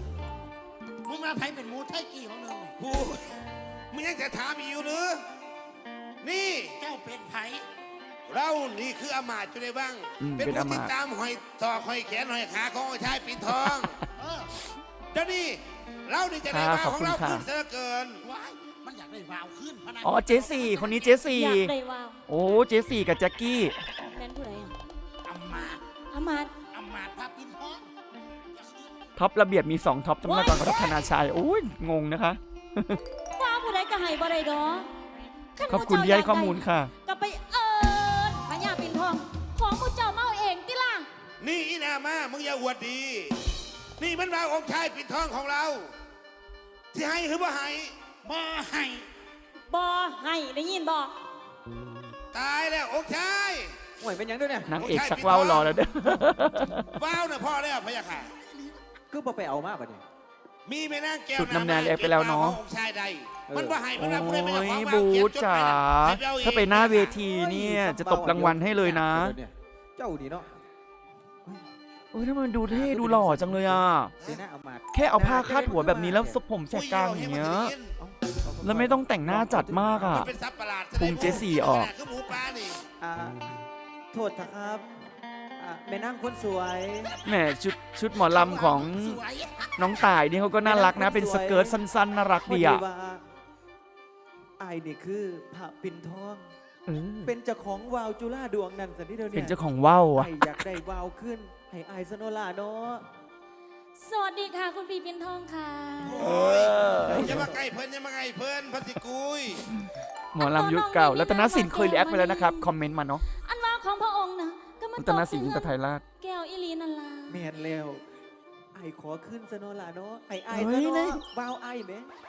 มึงมาไผเป็นหมูไทยกี่ของมึง กูมึงยังจะถามอีกอยู่หรือนี่ เจ้าเป็นไผเรานี่คืออามาตย์อยู่ในบ้างอืมเป็นเป็นผู้อามาติตดย์ตามหอยต่อหอยแขนหอยขาขององค์ชายปิ่นทองเออเจ้านี่เรานี่จะได้ค่ะมาขอบของคุณเราค่ะ ขึ้นเสียเกิน ว้ายมันอยากได้วาวขึ้นพนันอ๋อเจสซี่คนนี้เจสซี่อยากได้ว่าวโอ้เจสซี่กับแจ็คกี้ แม่นผู้ใดอะอำมาตย์อามาตย์อำมาตย์พาปินท้องอย่าขึ้นท็อประเบียบมีสองท็อปจำนวนก่อนกับท็อปธนาชัยโอ้ยงงนะคะ ว่าวผู้ใดก็ให้บ่ได้ดอกนขอบคุณผู้ที่เจ้าให้ข้อมูลค่ะ ก็ไปเอิญพญาปิ่นทอง ของผู้เจ้าเมาเองติล่ะนี่อีนามามึงอย่าอวดดี นี่มันว่าองค์ชายปิ่นทองของเรา ที่ให้หรือว่าให้บ่ให้บ่ให้ได้ยินบ่ตายแล้วองค์ชาย ห่วยเป็นหยังด้วยเนี่ย นางเอกสักว่าวรอแล้วเด้อ ว้าวนะพ่อแล้วพะยะค่ะ คือบ่ไปเอามาบัดนี้ มีแม่นางแก้วสุดนำแนนเรียกไปแล้วเนาะก็บมขององค์ชายใดเออมันว่าให้มันว่าผู้ใดไม่ได้ขอโอ้ยว่าบูเขียนธจดจ๋าให้ไปเอเองถ้าไปหน้าเวทีเนี่ยจะตบรางวัลให้เลยนะ เจ้าดีเนาะโอ้ยทำไมมันดูเท่ดูหล่อจังเลยอะ เสียหน้าเอามาแค่เอาผ้าคาดหัวแบบนี้แล้วสผมแสกกลางอย่างเงี้ยแล้วไม่ต้องแต่งหน้าจัดมากอะมันเป็นซับประหลาดพุงเจสี่ออก คือหมูปลานี่อ่าโทษนะครับอ่า แม่นั่งคนสวย แหมชุดชุดหมอลำของสวยน้องต่ายนี่เขาก็น่ารักนะ เป็นสเกิร์ตสั้นๆน่ารักพอดีดีอะว่าไอายนี่คือพระปิ่นทอง เออเป็นเจ้าของวาวจุฬาดวงนั่นสันนิเดียวเป็เนี่นยเจ้าของว่าวอะไออยากได้วาวขึ้น ให้ไอายสโนลาเนาะสวัสดีค่ะ คุณปีปินทองค่ะโอ้ยอย่ามาใกล้เพิ่นอย่ามาใกล้เพิ่นพัสิกุยหมอลำยุคเก่ารัตนสินเคยรีแอคไปแล้วนะครับ คอมเมนต์มาเนาะ มารัตนสินอินทรไทยราชแก้วอิลีนันลาแมนแล้วไอขอขึ้นสโนลาเนาะไอไอเฮ้สยโนนี่วาวไอไหม